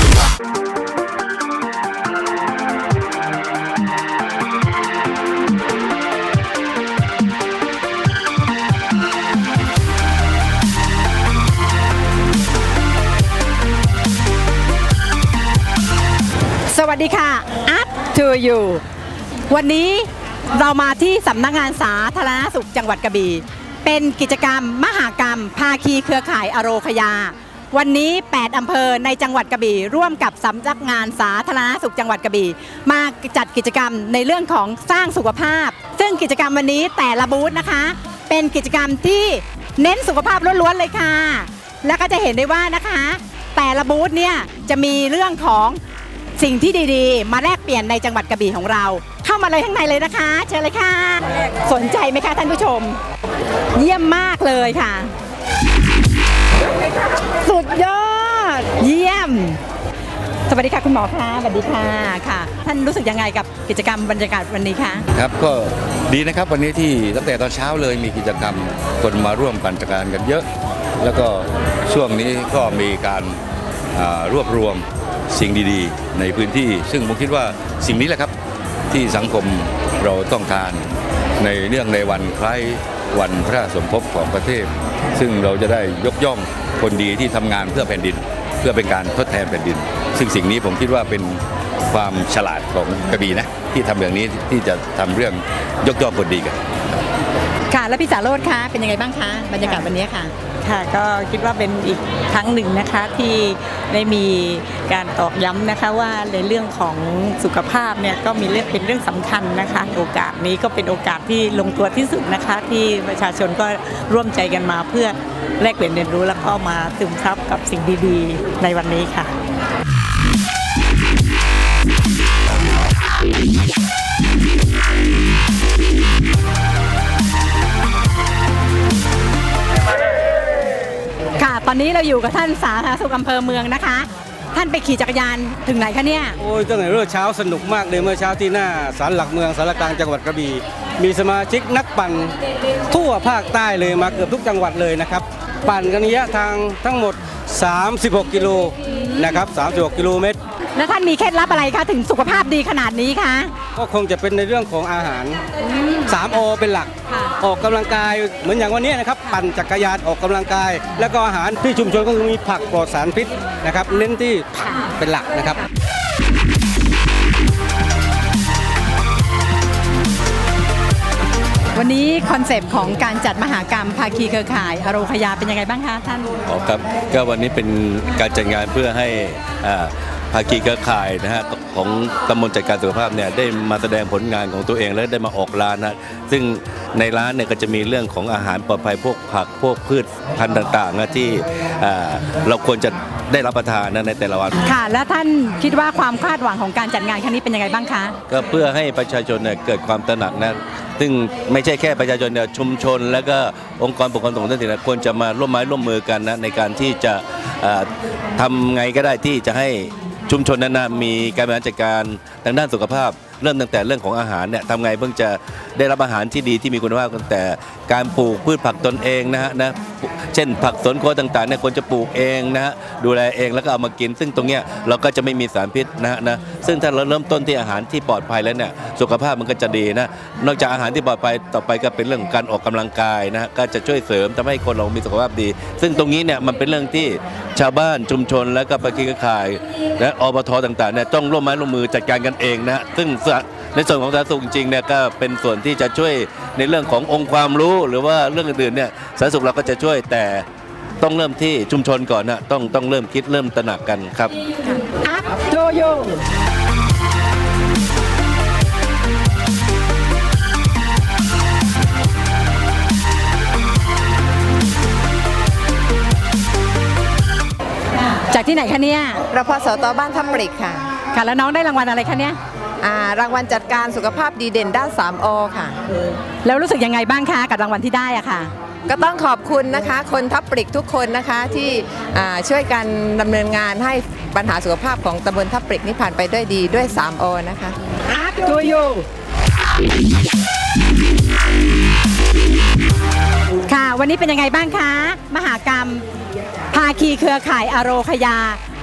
สวัสดีค่ะ up to you วันนี้เรามาที่สำนักงานสาธารณสุขจังหวัดกระบี่ เป็นกิจกรรม มหากรรม ภาคีเครือข่ายอโรคยา วันนี้ 8 อำเภอในจังหวัดกระบี่ ร่วมกับสำนักงานสาธารณสุขจังหวัดกระบี่ มาจัดกิจกรรมในเรื่องของสร้างสุขภาพ ซึ่งกิจกรรมวันนี้แต่ละบูธนะคะ เป็นกิจกรรมที่เน้นสุขภาพล้วนๆเลยค่ะ แล้วก็จะเห็นได้ว่านะคะ แต่ละบูธเนี่ยจะมีเรื่องของสิ่งที่ดีๆ มาแลกเปลี่ยนในจังหวัดกระบี่ของเราามาเลยข้างในเลยนะคะ เชิญเลยค่ะ สนใจไหมคะท่านผู้ชม เยี่ยมมากเลยค่ะ สุดยอด เยี่ยม สวัสดีค่ะคุณหมอคะสวัสดีค่ะค่ะ ท่านรู้สึกยังไงกับกิจกรรมบรรยากาศวันนี้คะครับก็ดีนะครับวันนี้ที่ตั้งแต่ตอนเช้าเลยมีกิจกรรมคนมาร่วมปั่นจักรยานกันเยอะ แล้วก็ช่วงนี้ก็มีการรวบรวมสิ่งดีๆ ในพื้นที่ ซึ่งผมคิดว่าสิ่งนี้แหละครับ ที่สังคมเราต้องการในเรื่องในวันคล้ายวันพระสมภพของประเทศ ซึ่งเราจะได้ยกย่องคนดีที่ทำงานเพื่อแผ่นดิน เพื่อเป็นการทดแทนแผ่นดิน ซึ่งสิ่งนี้ผมคิดว่าเป็นความฉลาดของกระบี่นะ ที่ทำอย่างนี้ที่จะทำเรื่องยกย่องคนดีกัน แล้วพี่สาโรธคะเป็นยังไงบ้างคะบรรยากาศวันนี้ค่ะ ค่ะก็คิดว่าเป็นอีกครั้งหนึ่งนะคะที่ได้มีการตอกย้ำนะคะว่าในเรื่องของสุขภาพเนี่ยก็มีเรื่องเป็นเรื่องสำคัญนะคะ โอกาสนี้ก็เป็นโอกาสที่ลงตัวที่สุดนะคะ ที่ประชาชนก็ร่วมใจกันมาเพื่อแลกเปลี่ยนเรียนรู้แล้วก็มาซึมซับกับสิ่งดีๆ ในวันนี้ค่ะ ตอนนี้เราอยู่กับท่านสาธารณสุขอำเภอเมืองนะคะ ท่านไปขี่จักรยานถึงไหนคะเนี่ย โอ้ยตั้งแต่เริ่มเช้าสนุกมากเลยเมื่อเช้าที่หน้าศาลหลักเมืองสารกลางจังหวัดกระบี่มีสมาชิกนักปั่นทั่วภาคใต้เลยมาเกือบทุกจังหวัดเลยนะครับ ปั่นกันระยะทางทั้งหมด 36 กิโลนะครับ 36 กิโลเมตร แล้วท่านมีเคล็ดลับอะไรคะถึงสุขภาพดีขนาดนี้คะ ก็คงจะเป็นในเรื่องของอาหาร3โอเป็นหลัก ค่ะ ออกกำลังกายเหมือนอย่างวันนี้นะครับ ปั่นจักรยานออกกำลังกาย แล้วก็อาหารที่ชุมชนก็คือมีผักปลอดสารพิษนะครับเน้นที่ผักเป็นหลักนะครับ วันนี้คอนเซปต์ของการจัดมหากรรมภาคีเครือข่ายอโรคยาเป็นยังไงบ้างคะท่าน อ๋อครับก็วันนี้เป็นการจัดงานเพื่อให้อ่า ภาคีเครือข่ายนะฮะของตำบลจัดการสุขภาพเนี่ยได้มาแสดงผลงานของตัวเองและได้มาออกร้านนะซึ่งในร้านเนี่ยก็จะมีเรื่องของอาหารปลอดภัยพวกผักพวกพืชพันธุ์ต่างๆนะที่อ่าเราควรจะได้รับประทานนะในแต่ละวันค่ะ แล้วท่านคิดว่าความคาดหวังของการจัดงานครั้งนี้เป็นยังไงบ้างคะก็เพื่อให้ประชาชนเนี่ยเกิดความตระหนักนะซึ่งไม่ใช่แค่ประชาชนเนี่ยชุมชน แล้วก็องค์กรปกครองส่งท้องถิ่นนะควรจะมาร่วมไม้ร่วมมือกันนะในการที่จะเอ่อทำไงก็ได้ที่จะให้ ชุมชนนั้นนะมีการบริหารจัดการทางด้านสุขภาพเริ่มตั้งแต่เรื่องของอาหารเนี่ยทำไงเพิ่งจะได้รับอาหารที่ดีที่มีคุณภาพตั้งแต่การปลูกพืชผักตนเองนะฮะนะเช่นผักสวนครัวต่างๆเนี่ยควรจะปลูกเองนะฮะดูแลเองแล้วก็เอามากิน ซึ่งตรงเนี้ยเราก็จะไม่มีสารพิษนะฮะนะซึ่งถ้าเราเริ่มต้นที่อาหารที่ปลอดภัยแล้วเนี่ยสุขภาพมันก็จะดีนะนอกจากอาหารที่ปลอดภัยต่อไปก็เป็นเรื่องของการออกกำลังกายนะฮะก็จะช่วยเสริมทำให้คนเรามีสุขภาพดี ซึ่งตรงนี้เนี่ยมันเป็นเรื่องที่ชาวบ้านชุมชนและก็ประกิจข่ายและอบทต่างๆเนี่ยต้องร่วมไม้ร่วมมือจัดการกันเองนะซึ่งในส่วนของสาธารณสุขจริงๆเนี่ยก็เป็นส่วนที่จะช่วยในเรื่องขององค์ความรู้ หรือว่าเรื่องอื่นๆเนี่ยสาธารณสุขเราก็จะช่วยแต่ต้องเริ่มที่ชุมชนก่อนนะต้องต้องเริ่มคิดเริ่มตระหนักกันครับ up to you จากที่ไหนคะเนี่ยรพสตบ้านทับปริกค่ะ ค่ะ แล้วน้องได้รางวัลอะไรคะเนี่ยอ่า รางวัลจัดการสุขภาพดีเด่นด้าน 3อค่ะ แล้วรู้สึกยังไงบ้างคะกับรางวัลที่ได้อะค่ะ ก็ต้องขอบคุณนะคะ คนทับปริกทุกคนนะคะที่อ่าช่วยกันดำเนินงานให้ปัญหาสุขภาพของตำบลทับปริกนี้ผ่านไปด้วยดีด้วย 3อนะคะ up to you ค่ะ วันนนี้เป็นยังไงบ้างคะ มหากรรม ภาคีเครือข่ายอโรคยา